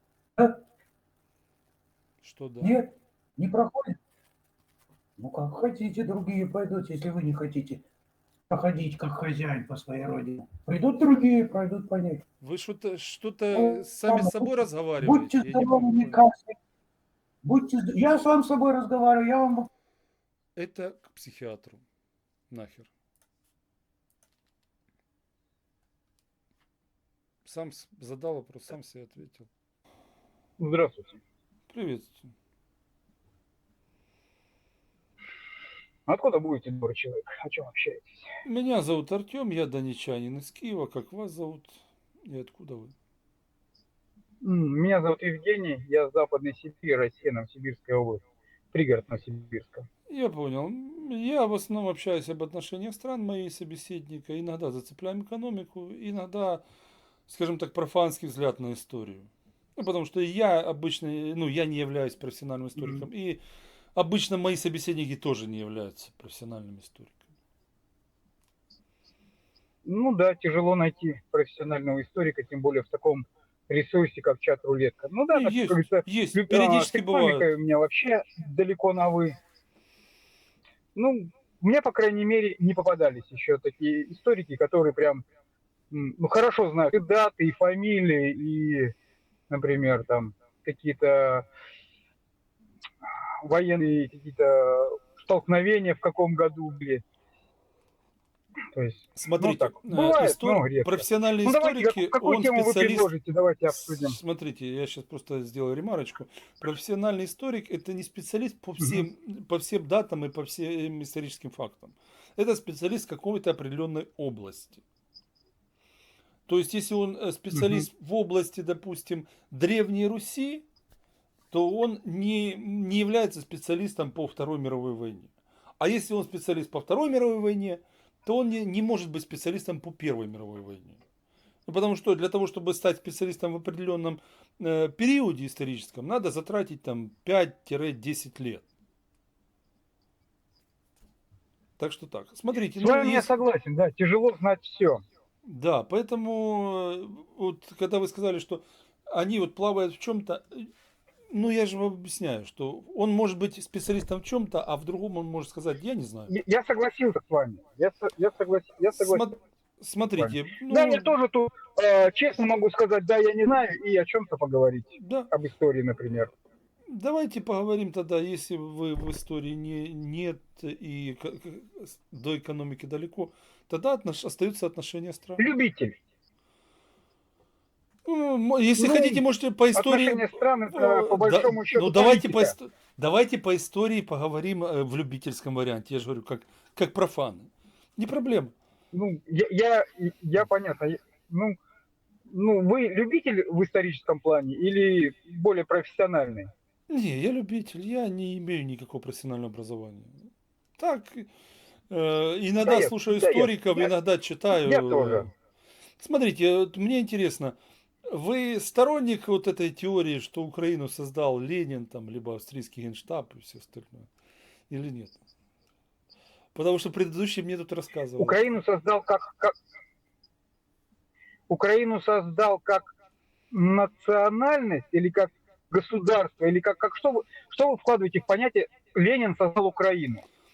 А? Что да? Нет, не проходит. Ну, как хотите, другие пойдут, если вы не хотите походить как хозяин по своей родине. Придут другие, пройдут по ней. Вы что-то что-то Ну, сами с собой разговариваете? Будьте здоровы, кашляйте. Будьте Я сам с собой разговариваю, я вам Это к психиатру. Нахер. Сам задал вопрос, сам себе ответил. Здравствуйте. Приветствую. Откуда будете, добрый человек? О чем общаетесь? Меня зовут Артем, я донечанин из Киева. Как вас зовут? И откуда вы? Меня зовут Евгений, я с Западной Сибири, Россия, Новосибирская область, пригород Новосибирска. Я понял. Я в основном общаюсь об отношениях стран моей собеседника. Иногда зацепляем экономику, иногда, скажем так, профанский взгляд на историю. Ну, потому что я обычно, ну, я не являюсь профессиональным историком. И обычно мои собеседники тоже не являются профессиональными историками. Ну да, тяжело найти профессионального историка, тем более в таком ресурсе, как чат рулетка. Ну да, так, есть, как говорится, есть, а, периодически бывает. у меня вообще далеко на вы. Ну, мне, по крайней мере, не попадались еще такие историки, которые прям, ну, хорошо знают и даты, и фамилии, и, например, там, какие-то военные какие-то столкновения в каком году были. То есть, Смотрите, так, э, бывает, истор- но редко. профессиональные ну давайте, историки, как- какую он тему вы специалист. предложите, давайте обсудим. Смотрите, я сейчас просто сделаю ремарочку. Профессиональный историк это не специалист по всем, по всем датам и по всем историческим фактам. Это специалист какой-то определенной области. То есть, если он э, специалист в области, допустим, Древней Руси, то он не, не является специалистом по Второй мировой войне. А если он специалист по Второй мировой войне, то он не, не может быть специалистом по Первой мировой войне. Ну, потому что для того, чтобы стать специалистом в определенном э, периоде историческом, надо затратить там 5-10 лет. Так что так. Смотрите, С ну, вами я есть- согласен, да, тяжело знать все. Да, поэтому э, вот когда вы сказали, что они вот плавают в чем-то, ну я же вам объясняю, что он может быть специалистом в чем-то, а в другом он может сказать, я не знаю. Я, я согласился с вами. Я, я, соглас, я согласен. Смо- Смотрите, ну, Да, я тоже тут э, честно могу сказать, да, я не знаю, и о чем-то поговорить. да, Об истории, например. давайте поговорим тогда, если вы в истории не, нет и до экономики далеко, тогда отнош- остаются отношения стран. Любитель. Ну, если Ну, хотите, можете по истории... Отношения стран, это Э, по да, большому счету Ну давайте по, политика. давайте по истории поговорим э, в любительском варианте. Я же говорю, как, как профаны. Не проблема. Ну, я, я, я понятно. Я- Ну, ну, вы любитель в историческом плане или более профессиональный? Не, я любитель, я не имею никакого профессионального образования. Так, иногда Да, я- слушаю я- историков, я- иногда читаю. я тоже. Смотрите, вот мне интересно, вы сторонник вот этой теории, что Украину создал Ленин, там, либо австрийский генштаб и все остальное, или нет? Потому что предыдущий мне тут рассказывал. Украину создал как, как Украину создал как национальность или как государство или как как что вы что вы вкладываете в понятие Ленин создал Украину?